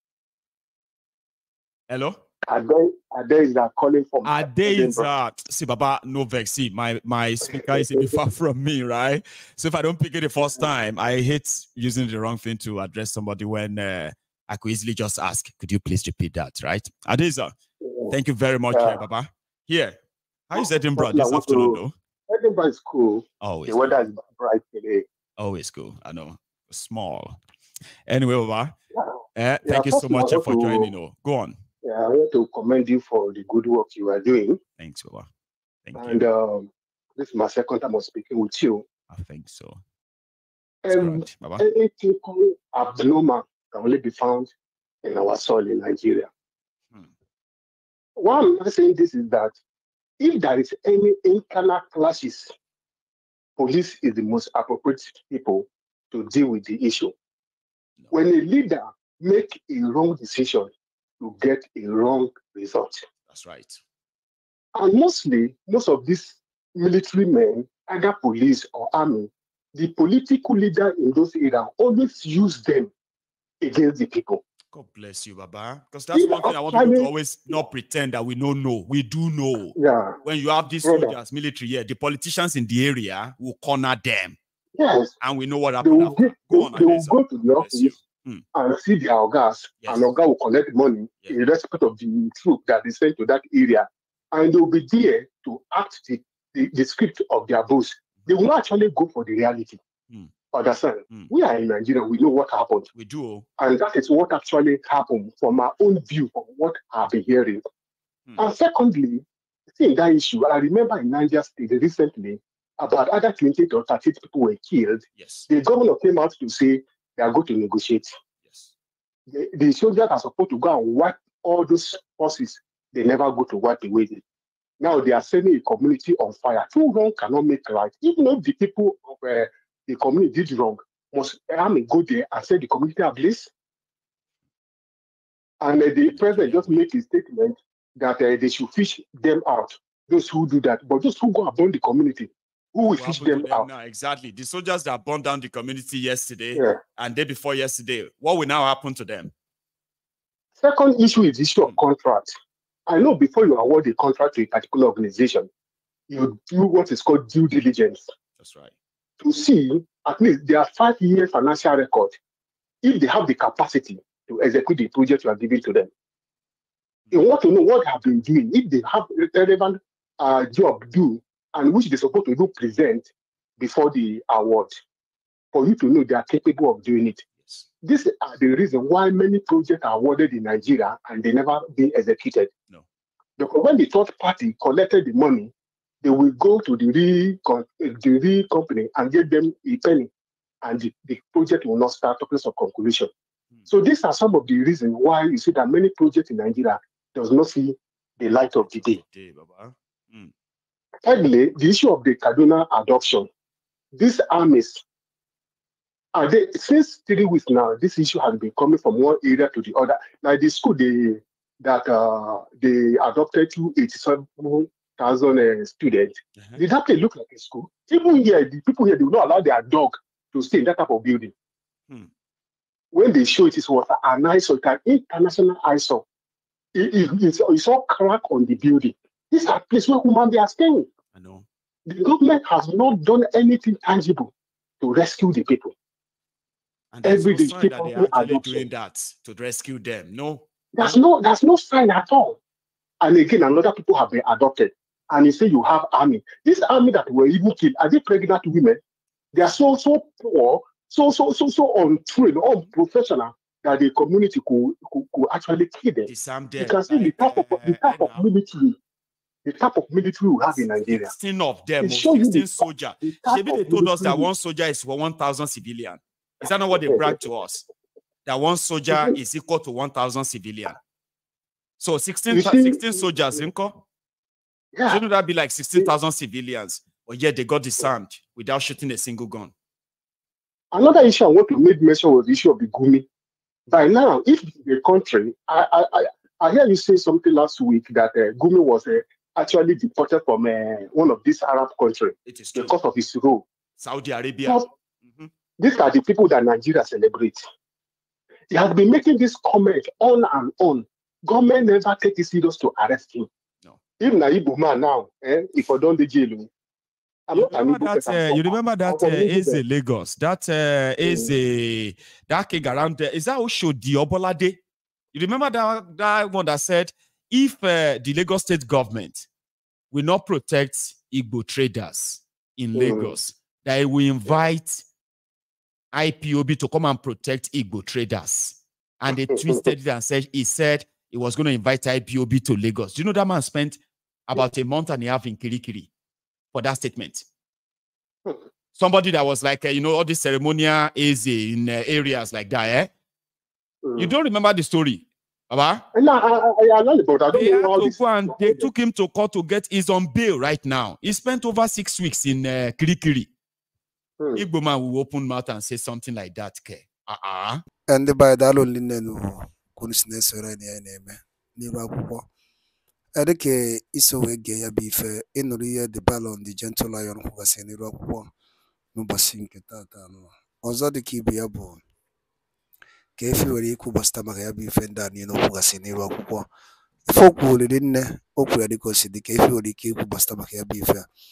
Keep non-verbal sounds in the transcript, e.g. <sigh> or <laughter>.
Hello? Ade, Adeza calling from Edinburgh. Adeza. See, Baba, no vex. See, my, my speaker is a bit far from me, right? So if I don't pick it the first time, I hate using the wrong thing to address somebody when uh, I could easily just ask, could you please repeat that, right? Adeza, thank you very much, uh, Baba. Here, how is Edinburgh this afternoon, though? Edinburgh is cool. Always. The weather is bright today. Always cool. I know. Small. Anyway, Baba, Yeah. uh, Yeah, thank you so first of all, much for joining. Oh, go on. Yeah, I want to commend you for the good work you are doing. Thanks, Baba. Thank And you. um, this is my second time of speaking with you. I think so. Um, anything called abnormal can only be found in our soil in Nigeria. Hmm. Why I'm saying this is that if there is any internal clashes, police is the most appropriate people to deal with the issue. No. When a leader make a wrong decision, you get a wrong result. That's right. And mostly, most of these military men, either police or army, the political leader in those areas always use them against the people. God bless you, Baba. Because that's one thing I want people to always not pretend that we don't know. We do know. Yeah. When you have these soldiers, military, yeah, the politicians in the area will corner them. Yes. And we know what happened. They will, get, go, on, they will go to the office hmm. and see their gas, yes. and Oga will collect money yes. in respect of the troop that is sent to that area. And they will be there to act the, the, the script of their boss. They will not actually go for the reality. Hmm. Understand? Mm. We are in Nigeria. We know what happened. We do. And that is what actually happened from my own view, from what I've been hearing. Mm. And secondly, seeing that issue, I remember in Nigeria State recently, about other 28 or 38 people were killed. Yes. The governor came out to say they are going to negotiate. Yes. The, the soldiers are supposed to go and wipe all those forces. They never go to wipe away. Now they are sending a community on fire. Two wrong cannot make right. Even if the people of uh, the community did wrong, must army go there and set the community ablaze? And uh, the president just made a statement that uh, they should fish them out. Those who do that, but those who go upon the community, who will fish them, them, out? Now, exactly. The soldiers that burned down the community yesterday yeah. and day before yesterday, what will now happen to them? Second issue is the issue of hmm. contract. I know before you award a contract to a particular organization, you hmm. do what is called due diligence. That's right. To see at least their five year financial record, if they have the capacity to execute the project you are giving to them. You hmm. want to know what they have been doing, if they have relevant uh, job do and which they're supposed to do present before the award, for you to know they are capable of doing it. Yes. These are the reason why many projects are awarded in Nigeria and they never been executed. No. Because when the third party collected the money, they will go to the real, the real company and give them a penny, and the, the project will not start to place of conclusion. Hmm. So these are some of the reasons why you see that many projects in Nigeria does not see the light of the day. day. Mm. Thirdly, the issue of the Kaduna adoption. These armies, are they, since three weeks now, this issue has been coming from one area to the other. Like the school they, that uh, they adopted to 87,000 uh, students, Uh-huh. did that place look like a school? Even here, the people here, they will not allow their dog to stay in that type of building. Hmm. When they show it, it was an ISO, it's an international ISO. It, it, it's, it's all crack on the building. These are places where human beings are staying. I know. The government has not done anything tangible to rescue the people. And Every no day, sign that people they're do actually doing that to rescue them. No. There's no, there's no sign at all. And again, another people have been adopted. And you say you have army. This army that were even killed, are they pregnant women? They are so so poor, so so so so untrained, unprofessional that the community could, could, could actually kill them. Disarm You can see the type of the uh, type eh, of eh, eh, military, the type of military we have in Nigeria. 16 of them, It or shows you 16 the- soldier. The Maybe they told us that one soldier is for 1,000 civilian. Is that not what they bragged to us? That one soldier is equal to 1,000 civilian. So 16, see- 16 soldiers, Inko? Yeah. Shouldn't that be like 16,000 civilians? But yet they got disarmed without shooting a single gun. Another issue I want to make mention was the issue of the Gumi. By now, if the country, I I, I, I hear you say something last week that uh, Gumi was uh, actually deported from uh, one of these Arab countries It is true. because of his role. Saudi Arabia. But Mhm. these are the people that Nigeria celebrates. He has been making this comment on and on. Government never take it serious to arrest him. No. Even a man now, eh, if I don't the jail, I'm You not remember that? person. Uh, you remember that I'm from uh, is a Lagos. That uh, is a that king around there. Is that Oshodi Obolade? You remember that that one that said if uh, the Lagos state government will not protect Igbo traders in Mm. Lagos, that it will invite IPOB to come and protect Igbo traders. And they <laughs> twisted it and said he said he was going to invite IPOB to Lagos. Do you know that man spent about a month and a half in Kirikiri? for that statement. <laughs> Somebody that was like, uh, you know, all this ceremonial is in uh, areas like that, eh? You don't remember the story, Baba? No, I, I, I know about. I don't They, know all to this. go and they took him to court to get he's on bail right now. He spent over six weeks in uh, Kirikiri. Hmm. Igbo man will open mouth and say something like that. Ke. Uh-uh. ndị be anyị daalụ nne n'ugwu kwunu si na-esoro anyị anyị na-eme n'iru akwụkwọ Ee, dịka iso wee gee ya bụ ife ịnụrụ ihe the Ballon the Gentle Lion kwugasị n'iru akwụkwọ n'ụbọchị nke taata anụ ọzọ dịka ibe ya bụ ka efi nwere ikwu gbasịta maka ya bụ ife ndị a niile o kwugasị n'iru akwụkwọ ife o kwuriri nne o kwuru ya dịka o si dị ka efi nwere ike ikwu gbasịta maka ya bụ ife a